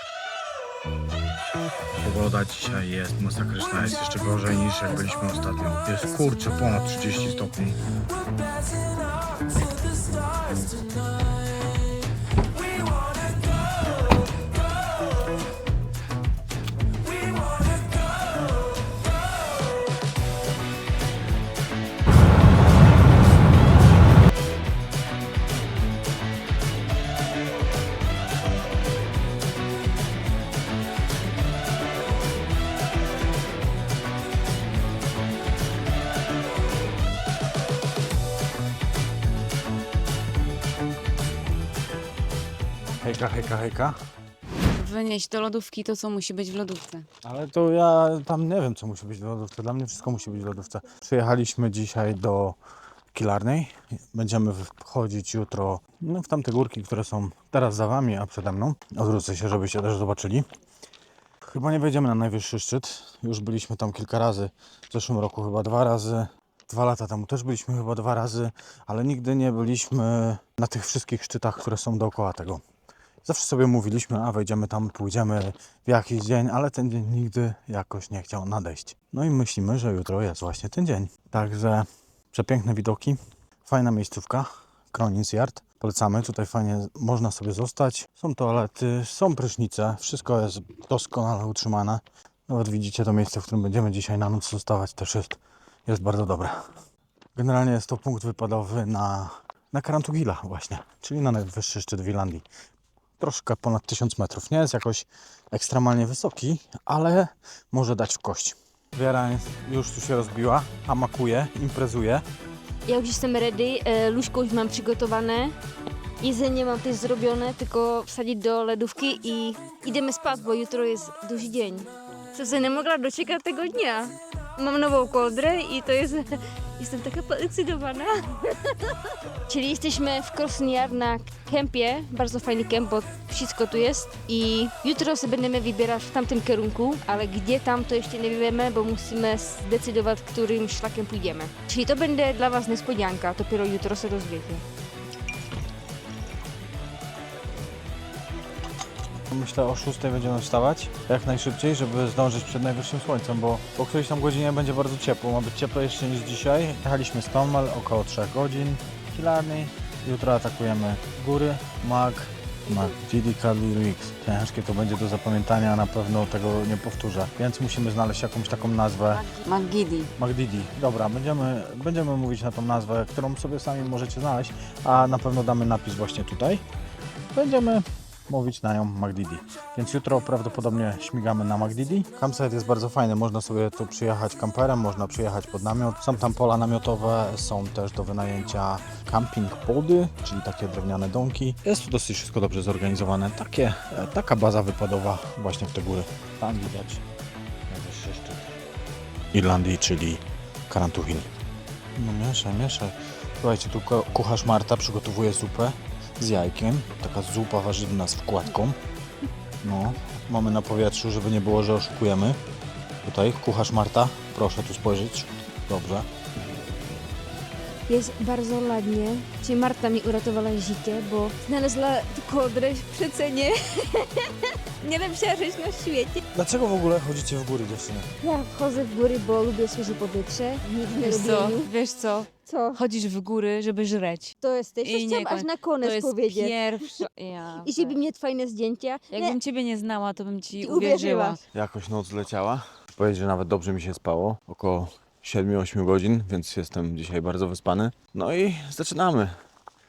Pogoda dzisiaj jest masakryczna, jest jeszcze gorzej niż jak byliśmy ostatnio. Jest kurczę ponad 30 stopni. Hejka, hejka. Wynieść do lodówki to, co musi być w lodówce. Ale to ja tam nie wiem, co musi być w lodówce. Dla mnie wszystko musi być w lodówce. Przyjechaliśmy dzisiaj do Kilarnej. Będziemy wchodzić jutro no, w tamte górki, które są teraz za wami, a przede mną. Odwrócę się, żebyście też zobaczyli. Chyba nie wejdziemy na najwyższy szczyt. Już byliśmy tam kilka razy. W zeszłym roku chyba dwa razy. Dwa lata temu też byliśmy chyba dwa razy, ale nigdy nie byliśmy na tych wszystkich szczytach, które są dookoła tego. Zawsze sobie mówiliśmy, a wejdziemy tam, pójdziemy w jakiś dzień, ale ten dzień nigdy jakoś nie chciał nadejść. No i myślimy, że jutro jest właśnie ten dzień. Także przepiękne widoki, fajna miejscówka, Kronins Yard. Polecamy, tutaj fajnie można sobie zostać. Są toalety, są prysznice, wszystko jest doskonale utrzymane. Nawet widzicie to miejsce, w którym będziemy dzisiaj na noc zostawać, też jest, jest bardzo dobre. Generalnie jest to punkt wypadowy na, na Karantugila właśnie, czyli na najwyższy szczyt Wilandii troszkę ponad 1000 metrów. Nie jest jakoś ekstremalnie wysoki, ale może dać w kość. Wiara już tu się rozbiła, hamakuje, imprezuje. Ja już jestem ready, e, łóżko już mam przygotowane, jedzenie mam też zrobione, tylko wsadzić do lodówki i idziemy spać, bo jutro jest duży dzień. Co się nie mogła doczekać tego dnia. Mam nową kołdrę i to jest... Jestem taka podekscytowana. Czyli jesteśmy w Krosniar na kempie, bardzo fajny kemp, bo wszystko tu jest i jutro sobie będziemy wybierać w tamtym kierunku, ale gdzie tam to jeszcze nie wiemy, bo musimy zdecydować, którym szlakiem pójdziemy. Czyli to będzie dla Was niespodzianka, dopiero jutro się dowiecie. Myślę o 6 będziemy wstawać jak najszybciej, żeby zdążyć przed najwyższym słońcem, bo po którejś tam godzinie będzie bardzo ciepło. Ma być ciepło jeszcze niż dzisiaj. Jechaliśmy z Tomal około 3 godzin. Kilarni. Jutro atakujemy góry, Mag, Mag, GD Kalirix. Ciężkie to będzie do zapamiętania, na pewno tego nie powtórzę. Więc musimy znaleźć jakąś taką nazwę. Magidi. Magdidi. Dobra, będziemy, będziemy mówić na tą nazwę, którą sobie sami możecie znaleźć, a na pewno damy napis właśnie tutaj. Będziemy mówić na nią Magdidi. Więc jutro prawdopodobnie śmigamy na Magdidi. Campsite jest bardzo fajny, można sobie tu przyjechać kamperem, można przyjechać pod namiot. Są tam pola namiotowe, są też do wynajęcia camping pody, czyli takie drewniane domki. Jest tu dosyć wszystko dobrze zorganizowane. Takie, e, taka baza wypadowa właśnie w te góry. Tam widać najwyższy szczyt. Irlandii, czyli Karantuhin. No mieszaj, mieszaj. Słuchajcie, tu kucharz Marta przygotowuje zupę z jajkiem. Taka zupa warzywna z wkładką. No, mamy na powietrzu, żeby nie było, że oszukujemy. Tutaj kucharz Marta, proszę tu spojrzeć. Dobrze. Jest bardzo ładnie. Czyli Marta mi uratowała życie, bo znalazła tu kołdrę w przecenie. Najlepsza rzecz na świecie. Dlaczego w ogóle chodzicie w góry, dziewczyny? Ja wchodzę w góry, bo lubię świeże powietrze. Nic nie Wiesz co, lubię. wiesz co? Co? Chodzisz w góry, żeby żreć. To jesteś. I To nie chciałam aż koń- na To koniec jest powiedzieć. pierwsza... Ja, I żeby mieć fajne zdjęcia. Jakbym ciebie nie znała, to bym ci Ci uwierzyła. uwierzyła. Jakoś noc leciała. Powiedzieć, że nawet dobrze mi się spało. Około 7-8 godzin, więc jestem dzisiaj bardzo wyspany. No i zaczynamy